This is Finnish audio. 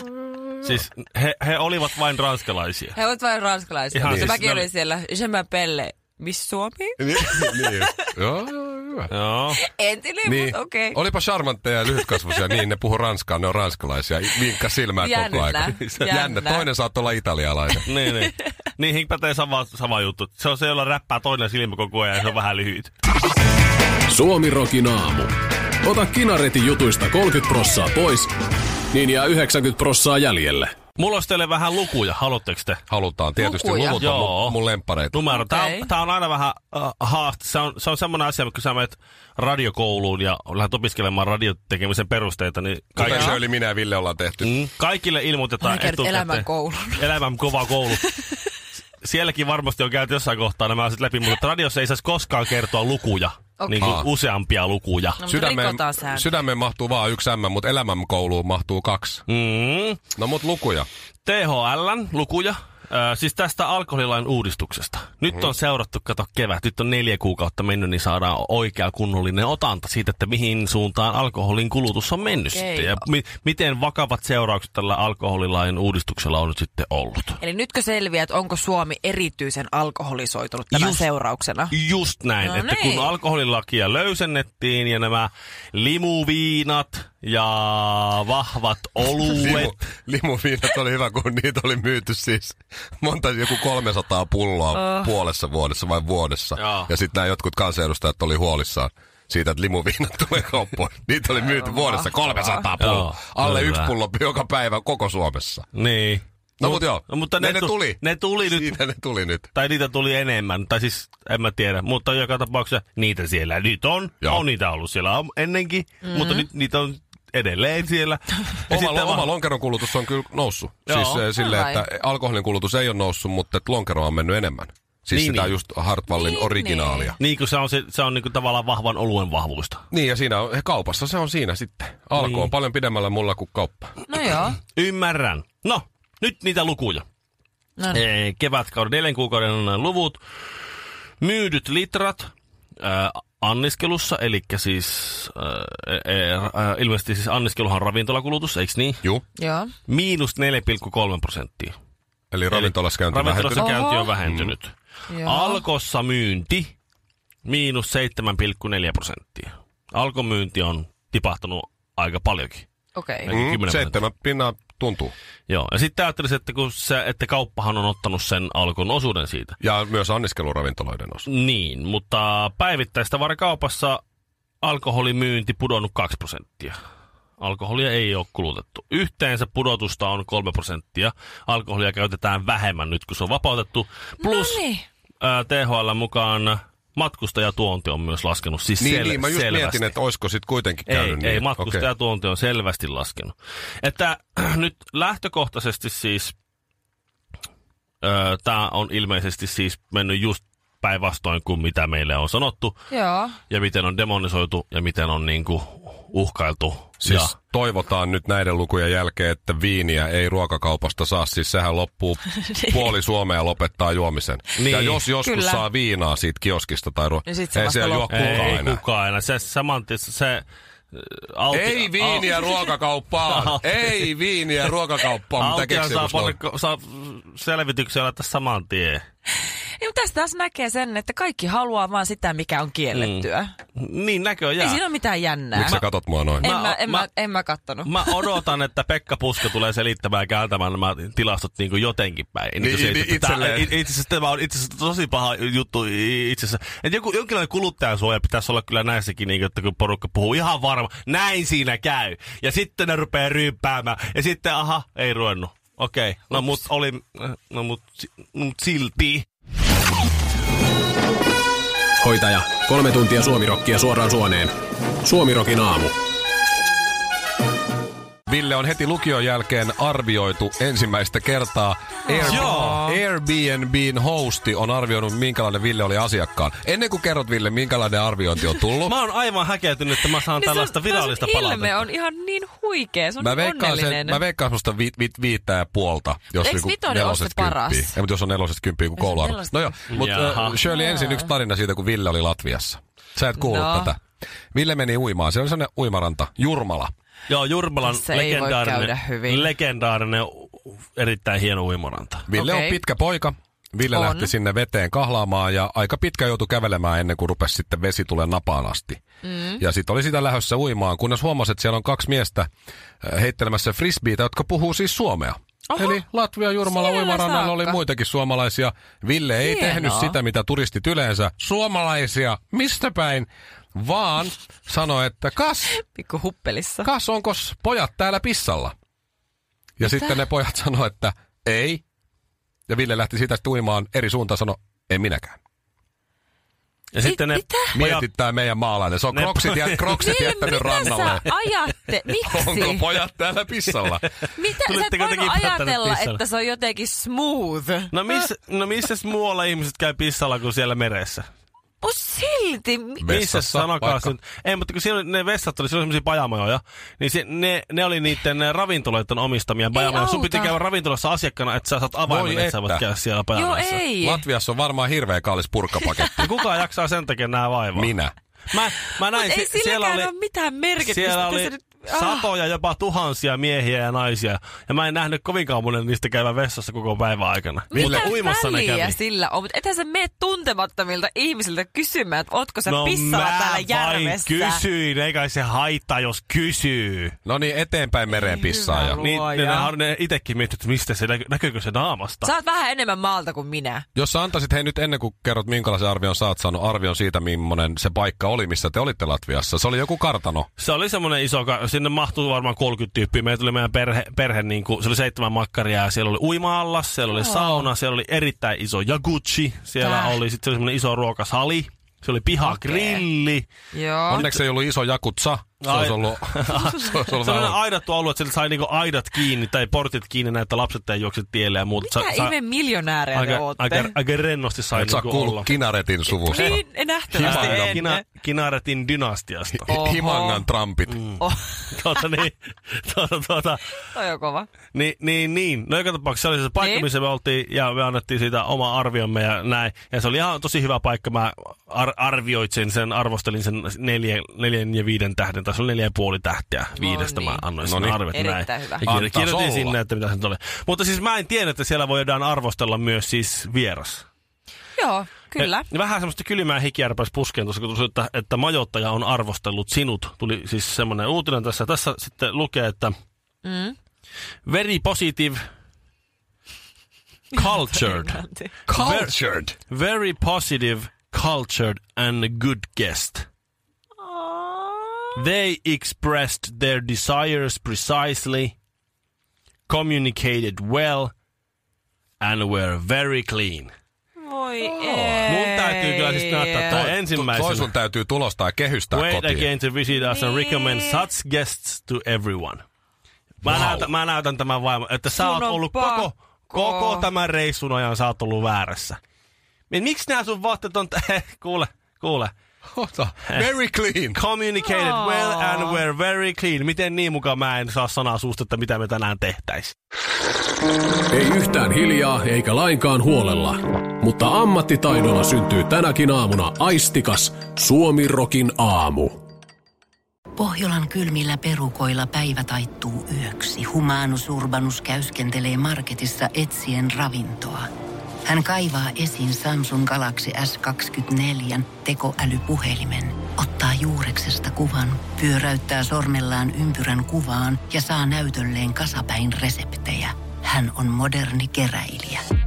Siis he, he olivat vain ranskalaisia. He ovat vain ranskalaisia. Ihan Ihan siis, Mäkin ne olin oli- siellä, je m'appelle, Miss Suomi? niin, niin. Joo, joo, hyvä. Joo. Entinen, niin. Niin. mutta okei. Okay. Olipa charmantteja ja lyhytkasvuisia, niin ne puhuu ranskaa, ne on ranskalaisia. Vinkka silmää koko Jännä, ajan. jännä. Toinen saattaa olla italialainen. Niin, niin. Niihin pätee sama, sama juttu. Se on se, jolla räppää toinen silmä koko ajan ja se on vähän lyhyt. Suomi Rokin aamu. Ota kinaretin jutuista 30 prossaa pois, niin jää 90 prossaa jäljelle. Mulla olisi teille vähän lukuja, haluatteko te? Halutaan tietysti Lukuja. luvut on Joo. mun, mun lempareita. numero. Okay. Tämä, Okei. on, tää on aina vähän uh, haaste. Se on, se on semmoinen asia, kun sä menet radiokouluun ja lähdet opiskelemaan radiotekemisen perusteita, niin Kuten kaikille, Shirley, minä ja Ville ollaan tehty. mm, kaikille ilmoitetaan Olen käynyt elämänkoulun. Elämän kova koulu. S- Sielläkin varmasti on käyty jossain kohtaa nämä asiat läpi, mutta radiossa ei saisi koskaan kertoa lukuja. Okay. Niin kuin Aa. useampia lukuja. No, mutta Sydämeen, rikotaan sääntö. sydämeen mahtuu vaan yksi M, mutta elämänkouluun mahtuu kaksi. Mm. No mut lukuja. THLn lukuja. Öö, siis tästä alkoholilain uudistuksesta. Nyt Mm-hmm. on seurattu, kato kevät, nyt on neljä kuukautta mennyt, niin saadaan oikea kunnollinen otanta siitä, että mihin suuntaan alkoholin kulutus on mennyt Okei. sitten. Ja mi- miten vakavat seuraukset tällä alkoholilain uudistuksella on nyt sitten ollut. Eli nytkö selviää, että onko Suomi erityisen alkoholisoitunut tämän Just- seurauksena? Just näin, No että niin. kun alkoholilakia löysennettiin ja nämä limuviinat ja vahvat Limu, oluet. limuviinat oli hyvä, kun niitä oli myyty siis monta, joku 300 pulloa puolessa vuodessa vai vuodessa. Joo. Ja sitten nämä jotkut kansanedustajat oli huolissaan siitä, että limuviinat tulee kauppoihin. Niitä oli myyty vuodessa 300 Joo, pulloa. Alle kyllä. yksi pullo joka päivä koko Suomessa. niin. No mut joo, no, mutta ne, ne, ne tu- tuli. Ne tuli nyt Siitä ne tuli nyt. tai niitä tuli enemmän, tai siis en mä tiedä, mutta joka tapauksessa niitä siellä nyt on. Joo. Joo. On niitä ollut siellä am- ennenkin, mm-hmm. mutta nyt niitä on edelleen siellä. Ja Oma, lo, vaan- oma lonkeron kulutus on kyllä noussut. Joo. Joo. Siis eh, silleen, Ai. että alkoholin kulutus ei ole noussut, mutta että lonkero on mennyt enemmän. Siis niin, Niin, sitä niin. just Hartwallin niin, Niin, originaalia. Niin kuin se on, se, se on niin kuin tavallaan vahvan oluen vahvuista. Niin ja siinä on, kaupassa se on siinä sitten. Alko niin. on Niin. paljon pidemmällä mulla kuin kauppa. No joo. Ymmärrän. No, nyt niitä lukuja. No niin. Ee, Kevätkauden neljän kuukauden on nämä luvut. Myydyt litrat ää, anniskelussa, eli siis ää, e, ää, ää, ilmeisesti siis anniskeluhan on ravintolakulutus, eikö niin? Juu. Joo. Miinus 4,3 prosenttia. Eli ravintolas käynti Ravintolassa vähentynyt. käynti Oho. on vähentynyt. Joo. Alkossa myynti, miinus 7,4 prosenttia. Alkomyynti on tipahtanut aika paljonkin. Okei. Eli Mm, 10 seitsemän pinnaa tuntuu. Joo, ja sitten ajattelin, että, kun se, että kauppahan on ottanut sen alkon osuuden siitä. Ja myös anniskeluravintoloiden osa. Niin, mutta päivittäistavarakaupassa alkoholimyynti pudonnut 2 prosenttia. Alkoholia ei ole kulutettu. Yhteensä pudotusta on 3 prosenttia. Alkoholia käytetään vähemmän nyt, kun se on vapautettu. Plus No niin. ää, THL mukaan matkustajatuonti on myös laskenut. Siis Niin, sel- niin, mä just selvästi. mietin, että olisiko sitten kuitenkin Ei, käynyt niin. ei että- okei. matkustajatuonti on selvästi laskenut. Että nyt lähtökohtaisesti siis öö, tämä on ilmeisesti siis mennyt just päinvastoin kuin mitä meille on sanottu Joo. ja miten on demonisoitu ja miten on niinku uhkailtu. Siis ja, toivotaan nyt näiden lukujen jälkeen, että viiniä ei ruokakaupasta saa. Siis sehän loppuu puoli Suomea lopettaa juomisen. Niin. Niin. Ja jos joskus Kyllä. Kyllä. saa viinaa siitä kioskista tai ruo- Niin sit se ei vasta siellä juo loppuu. kukaan ei enää. kukaan enää. Se, saman, tis- se, alti, Ei viiniä ruokakauppaan! ei viiniä ruokakauppaan! Mitä Altia keksiä, saa, kun noin- panna, saa selvityksiä laittaa saman tien. Niin, mutta tästä taas näkee sen, että kaikki haluaa vaan sitä, mikä on kiellettyä. Mm. Niin näköjään. Ei siinä ole mitään jännää. Miksi sä katot mua noin? En, Mä- mä, en, mä, mä- en mä kattonut. Mä odotan, että Pekka Puska tulee selittämään ja kääntämään nämä tilastot niin kuin jotenkin Niin, päin. kuin se, niin, että tää- itselleen. i- Itse asiassa tämä on itse asiassa tosi paha juttu i- itse asiassa. Että joku, jonkinlainen kuluttajansuoja pitäisi olla kyllä näissäkin, niin kuin, että kun porukka puhuu ihan varma, näin siinä käy. Ja sitten ne rupeaa ryyppäämään. Ja sitten aha, ei ruvennut. Okei, okay. no mut oli, no mut, si- mut silti. Hoitaja, kolme tuntia suomirokkia suoraan suoneen. Suomirokin aamu. Ville on heti lukion jälkeen arvioitu ensimmäistä kertaa. Air- Joo. Airbnbn hosti on arvioinut, minkälainen Ville oli asiakkaan. Ennen kuin kerrot, Ville, minkälainen arviointi on tullut. Mä oon aivan häkeltynyt, että mä saan Niin sun- tällaista virallista sun Ilme palautetta. on ihan niin huikea, se on Mä niin veikkaan, onnellinen. sen, mä veikkaan semmoista vi, vi, viittä ja puolta, jos Eiks niinku vitonen ole nelosesta se paras? kymppiin. Ei, mutta jos on nelosesta kymppiä, kun koulu alkaa. nelosesta No joo, mutta Jaha. Shirley ensin yksi tarina siitä, kun Ville oli Latviassa. Sä et kuullut No. tätä. Ville meni uimaan. Se oli sellainen uimaranta, Jurmala. Joo, Jurmalan Tässä ei voi käydä legendaarinen, hyvin. legendaarinen, u- erittäin hieno uimoranta. Ville okay. on Okei. pitkä poika. Ville on. On. lähti sinne veteen kahlaamaan ja aika pitkä joutui kävelemään ennen kuin rupesi sitten vesi tulee napaan asti. Mm. Ja sitten oli sitä lähössä uimaan, kunnes huomasi, että siellä on kaksi miestä äh, heittelemässä frisbeitä, jotka puhuu siis suomea. Oho. Eli Latvia Jurmala Siellä uimarannalla saakka. oli muitakin suomalaisia. Ville ei Hienoa. tehnyt sitä, mitä turistit yleensä. Suomalaisia, mistä päin? Vaan sanoi, että kas, Pikku huppelissa. kas onkos pojat täällä pissalla? Ja sitten ne pojat sanoi, että ei. Ja Ville lähti siitä sitten uimaan eri suuntaan sanoi, en minäkään. Ja sitten ne mitä? pojat Mietit tää meidän maalainen. Se on Ne- kroksit, jä, kroksit Ville, jättänyt Niin, mitä rannalle. sä ajatte? Onko Miksi? pojat täällä pissalla? Mitä sä et Tulitteko voinut tekin päättäneet ajatella, pissalla? että se on jotenkin smooth? No, miss, no missäs muualla ihmiset käy pissalla kuin siellä meressä? On sillä silti... mi- Missä Vessassa sanokaa vaikka. nyt? Ei, mutta kun siellä oli, ne vessat oli, siellä oli semmoisia pajamajoja, niin se, ne, ne oli niiden ravintoloiden omistamia pajamajoja. Sun piti auta. käydä ravintolassa asiakkaana, että sä saat avaimen, Voi että sä voit että. käydä siellä Joo, pajamajoissa. ei. Latviassa on varmaan hirveä kallis purkkapaketti. Ja kuka Niin jaksaa sen takia nää vaivaa? Minä. Mä, mä Mut näin, ei se- siellä silläkään oli, ole mitään merkitystä. siellä oli Tässä nyt- Ah. satoja, jopa tuhansia miehiä ja naisia. Ja mä en nähnyt kovinkaan monen niistä käyvän vessassa koko päivän aikana. Mitä Mutta uimassa ne väliä kävi. sillä on? Mutta ethän sä mene tuntemattomilta ihmisiltä kysymään, että ootko sä pissalla No mä täällä vain järvessä. kysyin, eikä se haittaa, jos kysyy. No niin, eteenpäin mereen pissaa ja. hyvä Niin, Luoja. ne, ne, har- ne itekin miettivät, että mistä se näky- näkyykö se naamasta. Sä oot vähän enemmän maalta kuin minä. Jos sä antaisit, hei nyt ennen kuin kerrot minkälaisen arvion sä oot saanut, arvion siitä millainen se paikka oli, missä te olitte Latviassa. Se oli joku kartano. Se oli semmoinen iso, ka- sinne mahtui varmaan 30 tyyppiä. Meillä tuli meidän perhe, perhe niin kuin, se oli seitsemän makkaria ja siellä oli uima-allas, siellä oli sauna, siellä oli erittäin iso jagutsi, siellä Tää. oli sitten semmoinen iso ruokasali, se oli pihagrilli. Joo. Onneksi ei ollut iso jakutsa. Se olisi Ai. ollut, se olisi ollut Se oli vähän... aidattu alue, että sieltä sai niinku aidat kiinni tai portit kiinni näin, että lapset ei juokse tielle ja muuta. Mitä ihme miljonäärejä aika, te ootte? aika, aika rennosti sai Et sä oot niinku olla. kuullut Kinaretin suvusta. niin, en nähtävästi Himanga. en. Kina, Kinaretin dynastiasta. Hi- Himangan trampit. Oh, tuota, niin, tuota, tuota, toi on kova. Niin, niin, niin. No joka tapauksessa se oli se paikka, Niin. missä me oltiin ja me annettiin siitä oma arviomme ja näin. Ja se oli ihan tosi hyvä paikka. Mä ar- arvioit sen, sen, arvostelin sen neljä, neljän ja viiden tähden. Tai se oli neljä ja puoli tähteä viidestä. niin. mä annoin No sen niin. arvet Erittäin näin. hyvä. Ja kiir- Antaas kirjoitin olla. sinne, että mitä se nyt oli. Mutta siis mä en tiennyt, että siellä voidaan arvostella myös siis vieras. Joo, kyllä. Ja Niin vähän semmoista kylmää hikiärpäis puskeen tuossa, kun tuli, että, että majoittaja on arvostellut sinut. Tuli siis semmoinen uutinen tässä. Tässä sitten lukee, että mm. very positive cultured. Cultured. very positive cultured and a good guest. They expressed their desires precisely, communicated well, and were very clean. Voi ei. Mun täytyy kyllä siis näyttää tämä Toi ensimmäisenä. sun täytyy tulostaa ja kehystää Wait kotiin. again to visit us and recommend Niin. such guests to everyone. Mä, wow. näytän, mä näytän tämän vaimon, että sä Mun oot on ollut koko, pakko. koko tämän reissun ajan sä oot ollut väärässä. Niin Miksi nämä sun vaatteet on... T- kuule, kuule. Ota. Very clean. Communicated oh. well and we're very clean. Miten niin mukaan mä en saa sanaa suusta, että mitä me tänään tehtäis? Ei yhtään hiljaa eikä lainkaan huolella, mutta ammattitaidolla syntyy tänäkin aamuna aistikas Suomirokin aamu. Pohjolan kylmillä perukoilla päivä taittuu yöksi. Humanus Urbanus käyskentelee marketissa etsien ravintoa. Hän kaivaa esiin Samsung Galaxy S24 tekoälypuhelimen, ottaa juureksesta kuvan, pyöräyttää sormellaan ympyrän kuvaan ja saa näytölleen kasapäin reseptejä. Hän on moderni keräilijä.